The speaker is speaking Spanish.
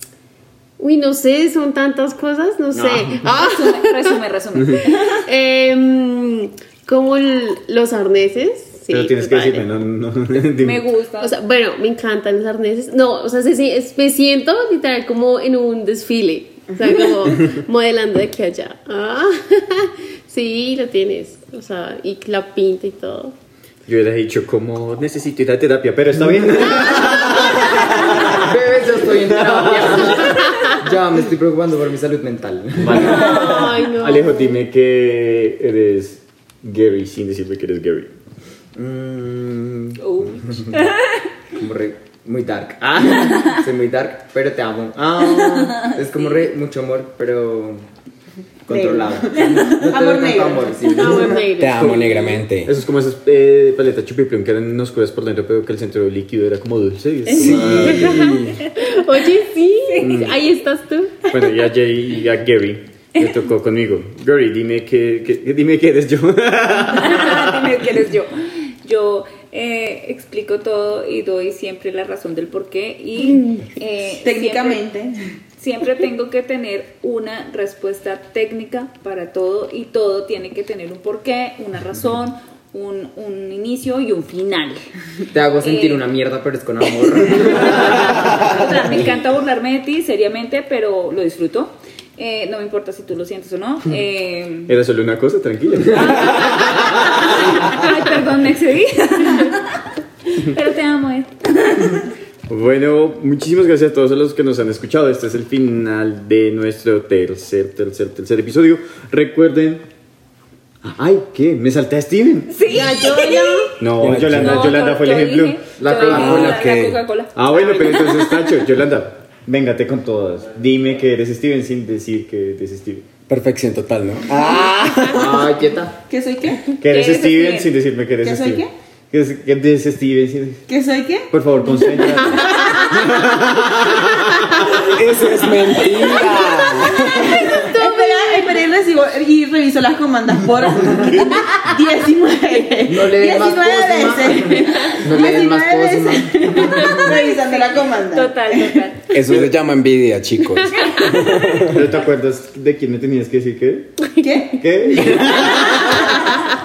Uy, no sé, son tantas cosas, no, sé. Ah, Resume, resume, resume. em, como el- los arneses. Sí, Pero tienes que total. decirme, no, no, no. dime. Me gusta. O sea, bueno, me encantan los arneses. No, o sea, sí, sí, es- me siento literal como en un desfile. O sea, como modelando de aquí a allá. Ah, sí, lo tienes. O sea, y la pinta y todo. Yo hubiera dicho, como necesito ir a terapia, pero está bien. Bebes, yo estoy en terapia. Ya me estoy preocupando por mi salud mental. Ay, no. Alejo, dime que eres Gary sin decirme que eres Gary. Mm, Uy. como re, muy dark. Ah, soy muy dark, pero te amo. Ah, es como re, mucho amor, pero controlado. No Amor tanto negro. amor, sí. Ah, bueno, Te negro. amo negramente. Eso es como esas eh, paletas chupiplum que eran unos curas por dentro, pero que el centro líquido era como ah, dulce. y es- Oye, sí. Ahí estás tú. Bueno, y a Jay y a Gary. Me tocó conmigo. Gary, dime que, que- dime que eres yo. Dime quién es yo. Yo eh, explico todo y doy siempre la razón del por qué y eh, Técnicamente. Siempre, siempre tengo que tener una respuesta técnica para todo y todo tiene que tener un porqué, una razón, un, un inicio y un final. Te hago sentir Eh. una mierda, pero es con amor. O sea, me encanta burlarme de ti, seriamente, pero lo disfruto. Eh, no me importa si tú lo sientes o no. Eh, Era solo una cosa, tranquila. ay, perdón, me excedí. Pero te amo, eh. Bueno, muchísimas gracias a todos los que nos han escuchado. Este es el final de nuestro tercer, tercer, tercer episodio. Recuerden. Ay, ¿qué? Me salté a Steven. Sí, No, Ya, Yolanda, No, Yolanda yo- fue el yo ejemplo. dije- La yo dije Coca-Cola, la- ¿qué? La Coca-Cola. Ah, bueno, pero entonces, Tacho, Yolanda, véngate con todas. Dime que eres Steven sin decir que eres Steven. Perfección total, ¿no? Ah, Ay, quieta. ¿Qué soy qué? Que eres eres Steven Steven? sin decirme que eres ¿Que soy Steven. Que es- Que eres Steven sin ¿Qué soy qué? Por favor, concéntrate. Eso es mentira. Espera, espera y recibo y reviso las comandas por 19. No le des más 19 pócima. veces. No le des más 19 veces. Revisando la comanda. Total, total. Eso se llama envidia, chicos. ¿No te acuerdas de quién me tenías que decir qué? ¿Qué? ¿Qué?